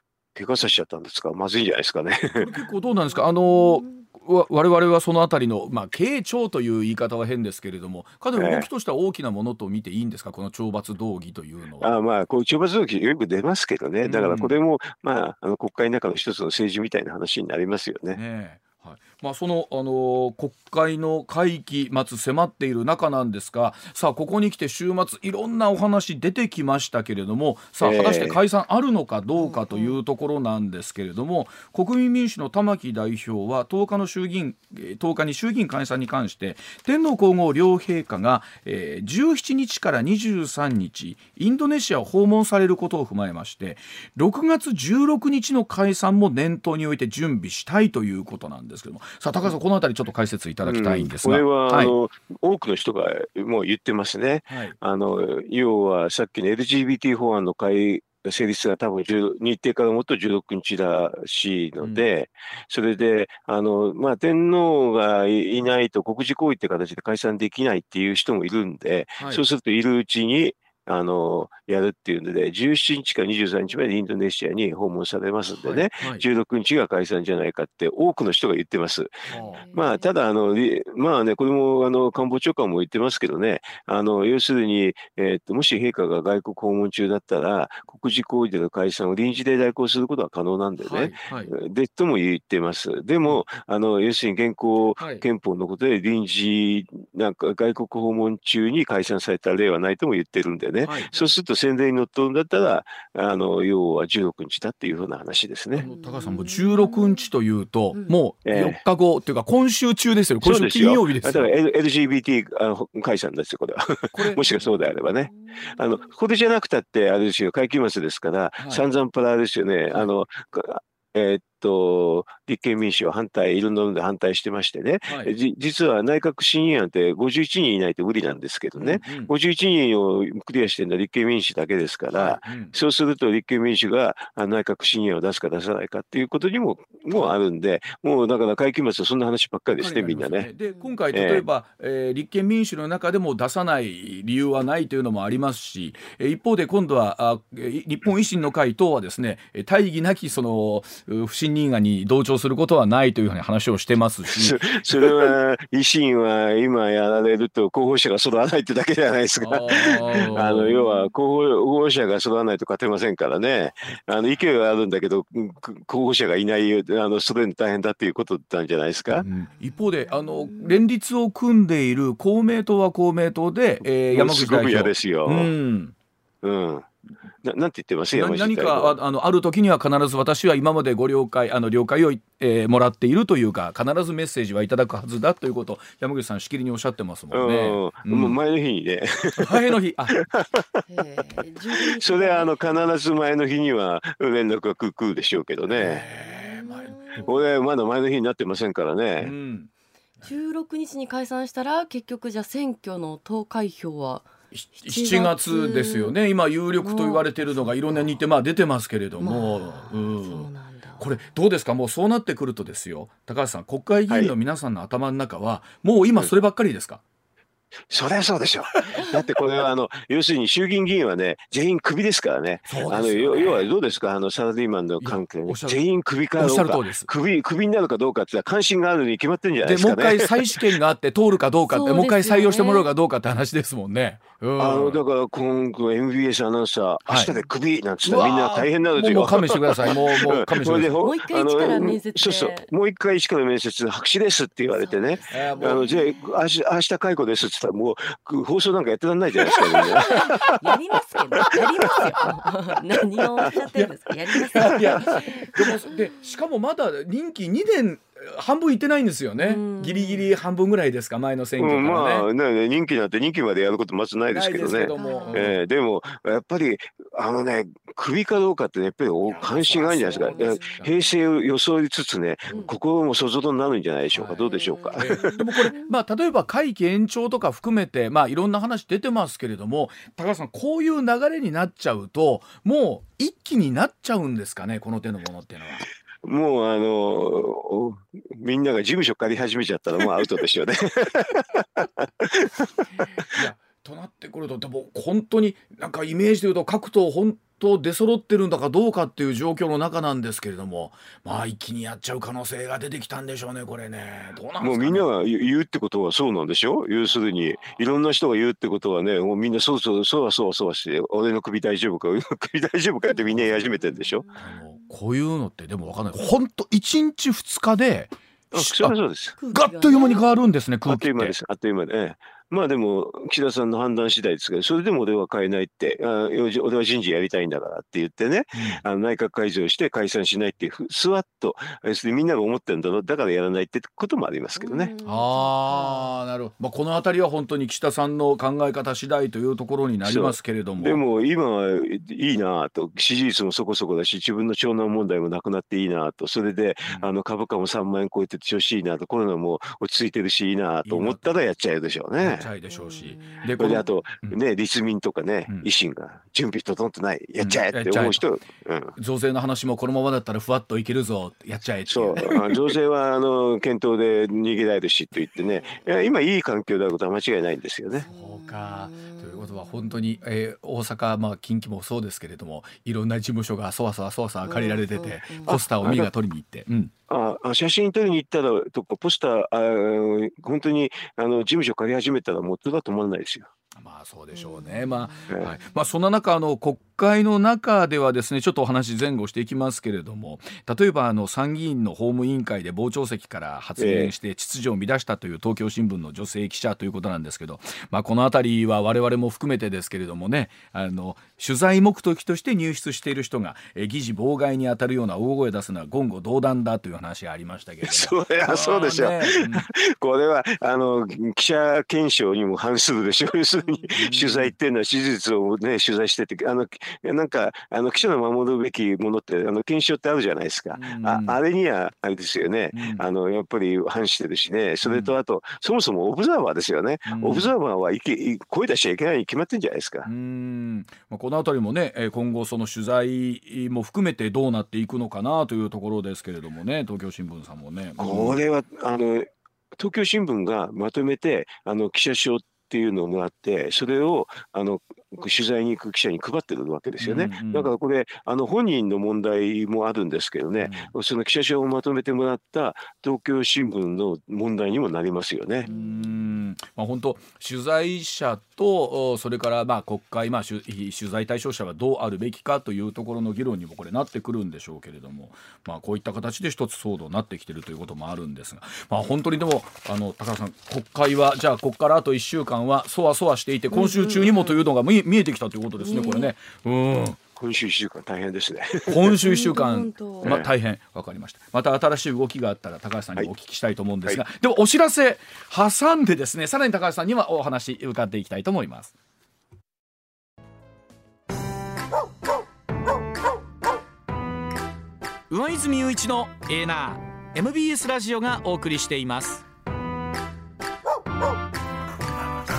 怪我させちゃったんですか、まずいんじゃないですかね。結構どうなんですか、あの我々はそのあたりの、まあ、慶長という言い方は変ですけれども、かなり動きとしては大きなものと見ていいんですか、この懲罰動議というのは。あまあ、こう懲罰動議よく出ますけどね、だからこれも、まあ、あの国会の中の一つの政治みたいな話になりますよね。ねはいまあ、その、あのー、国会の会期末迫っている中なんですがさあここに来て週末いろんなお話出てきましたけれどもさあ果たして解散あるのかどうかというところなんですけれども、国民民主の玉木代表は10日の衆議院10日に衆議院解散に関して天皇皇后両陛下が、えー、17日から23日インドネシアを訪問されることを踏まえまして6月16日の解散も念頭において準備したいということなんですけどもさあ高橋さんこのあたりちょっと解説いただきたいんですが、うん、これは、はい、あの多くの人がもう言ってますね、はい、あの要はさっきの LGBT 法案の改成立が多分日程からもっと16日らしいので、うん、それで、あの、まあ、天皇がいないと国事行為って形で解散できないっていう人もいるんで、はい、そうするといるうちに、あの、やるっていうので、17日から23日までインドネシアに訪問されますんでね、はいはい、16日が解散じゃないかって多くの人が言ってます。まあ、ただ、あの、まあね、これも、あの、官房長官も言ってますけどね、あの、要するに、えー、っと、もし陛下が外国訪問中だったら、国事行為での解散を臨時で代行することは可能なんでね、はいはい、で、とも言ってます。でも、あの、要するに現行憲法のことで臨時、なんか外国訪問中に解散された例はないとも言ってるんでね、はい、そうすると宣伝にのっとるんだったら、あの要は16日だっていうふうな話ですね。高橋さん、もう16日というと、もう4日後、っていうか、今週中ですよ、今週金曜日ですよ。だから LGBT 解散ですよ、これは。もしかそうであればね。あのこれじゃなくたって、あれですよ、会期末ですから、はい、散々パラですよね。あのえー、っと、立憲民主は反対、いろんなので反対してましてね、はい、実は内閣審議案って51人いないと無理なんですけどね、うんうん、51人をクリアしてるのは立憲民主だけですから、はい。うん、そうすると立憲民主が内閣審議案を出すか出さないかっていうことにももうあるんで、もうだから会期末はそんな話ばっかりですね、みんなね。で、今回、例えば、えー、えー、立憲民主の中でも出さない理由はないというのもありますし、一方で今度はあ日本維新の会等はですね、大義なきその不信に同調することはないというふうに話をしてますし。それは維新は今やられると候補者が揃わないってだけじゃないですか。あの要は候補者が揃わないと勝てませんからね。あの意見はあるんだけど候補者がいないあのそれに大変だっていうことなんじゃないですか。うん、一方であの連立を組んでいる公明党は公明党で、えー、山口代表。すごく嫌ですよ。うん。うんななんて言ってます何かあのある時には必ず私は今までご了解あの了解を、えー、もらっているというか必ずメッセージはいただくはずだということを山口さんしきりにおっしゃってますもんね。うん、前の日にね。前の日あ それあの必ず前の日には連絡が来るでしょうけどね。俺まだ前の日になってませんからね。うん16日に解散したら結局じゃあ選挙の投開票は7月ですよね。今有力と言われているのがいろんな日程まあ出てますけれども、まあ、うん、これどうですか？もうそうなってくるとですよ。高橋さん国会議員の皆さんの頭の中は、はい、もう今そればっかりですか、そりゃそうでしょ。だってこれはあの要するに衆議院議員はね全員クビですからね。ねあの要はどうですか？あのサラリーマンの関係、ね、全員クビかどうかクビクビになるかどうかって関心があるに決まってるんじゃないですか、ね、もう一回再試験があって通るかどうかって、ね、もう一回採用してもらうかどうかって話ですもんね。うん、あのだから今後 MBS アナウンサー明日でクビなんつったらみんな大変なんですよ。もう勘弁してください。もうもう勘弁してください。もう一回一から面接そうそうもう一回一から面接白紙ですって言われてね。あのじゃあ明日解雇ですって言ったらもう放送なんかやってらんないじゃないですか。やりますけどやりますよ。何をおっしゃってるんですか？やりますよ。いやでもでしかもまだ任期2年半分いってないんですよね、ギリギリ半分ぐらいですか前の選挙、ね。うん、まあね任期なんて任期までやることまずないですけどね。でも,、えー、でもやっぱりあのね首かどうかってやっぱり関心があるんじゃないですか。平成を装いつつね、心もそぞろになるんじゃないでしょうか、どうでしょうか、えー、でもこれまあ例えば会期延長とか含めてまあいろんな話出てますけれども高橋さんこういう流れになっちゃうともう一気になっちゃうんですかねこの手のものっていうのは。もうあのみんなが事務所借り始めちゃったらもうアウトでしょうね。いやとなってくるとでも本当になんかイメージでいうと各党本当出揃ってるんだかどうかっていう状況の中なんですけれどもまあ一気にやっちゃう可能性が出てきたんでしょうねこれね。どうなん、ね、もうみんなが言うってことはそうなんでしょ？要するにいろんな人が言うってことはねもうみんなそうそうそうはそうはそうはして俺の首大丈夫か首大丈夫かってみんな言い始めてるでしょあのこういうのってでも分かんない本当一日二日でそうですガッという間に変わるんですね空気ってあっという間ですあっという間で、ええ、まあでも、岸田さんの判断次第ですけど、それでも俺は変えないって、あ俺は人事やりたいんだからって言ってね、うん、あの内閣改造して解散しないっていう、すわっと、それみんなが思ってるんだろう、だからやらないってこともありますけどね。ああ、なるほど。まあ、このあたりは本当に岸田さんの考え方次第というところになりますけれども。でも今はいいなと、支持率もそこそこだし、自分の長男問題もなくなっていいなと、それで、うん、あの株価も3万円超えて調子いいなと、コロナも落ち着いてるしいいなと思ったらやっちゃうでしょうね。やっちゃうでしょうし。でこれあと、ね立民とかね、維新が準備整ってないやっちゃえって思う人、増税の話もこのままだったらふわっといけるぞやっちゃえそう。増税はあの検討で逃げられるしと言ってね。いや今いい環境であることは間違いないんですよね。そうか。ということは本当に、えー、大阪、まあ、近畿もそうですけれどもいろんな事務所がそわそわそわそわ借りられてて、ポスターをミが取りに行って。うんあ写真撮りに行ったらとかポスターあ本当にあの事務所借り始めたらもうとだと思わないですよ。まあそうでしょうね。まあ、はい、まあそんな中あの国会の中ではですねちょっとお話前後していきますけれども例えばあの参議院の法務委員会で傍聴席から発言して秩序を乱したという東京新聞の女性記者ということなんですけど、まあ、この辺りは我々も含めてですけれどもねあの取材目的として入室している人がえ議事妨害に当たるような大声を出すのは言語道断だという話がありましたけれども。そりゃそうでしょう、ね。うん、これはあの記者検証にも反するでしょう。要するに取材っていうのは史実をね取材しててあのなんかあの記者の守るべきものってあの検証ってあるじゃないですか、うん、ああれにはあれですよね、うん、あのやっぱり反してるしね。それとあと、そもそもオブザーバーですよね、オブザーバーはいけ声出しちゃいけないに決まってんじゃないですか。うん。まあ、この辺りもね今後その取材も含めてどうなっていくのかなというところですけれどもね東京新聞さんもね。これはあの東京新聞がまとめてあの記者証っていうのをもらってそれをあの取材に行く記者に配ってるわけですよね。うんうん、だからこれあの本人の問題もあるんですけどね、うん、その記者証をまとめてもらった東京新聞の問題にもなりますよね。うんまあ、本当取材者とそれからまあ国会、まあ、取材対象者がどうあるべきかというところの議論にもこれなってくるんでしょうけれども、まあ、こういった形で一つ騒動になってきてるということもあるんですが、まあ、本当にでもあの高田さん国会はじゃあここからあと1週間はそわそわしていて今週中にもというのが見,、見えてきたということですね、これね。うん今週1週間大変ですね。今週1週間、まあ、大変わかりました。また新しい動きがあったら高橋さんにお聞きしたいと思うんですが、はいはい、でもお知らせ挟んでですね、さらに高橋さんにはお話伺っていきたいと思います。上泉雄一のエーナー MBS ラジオがお送りしています。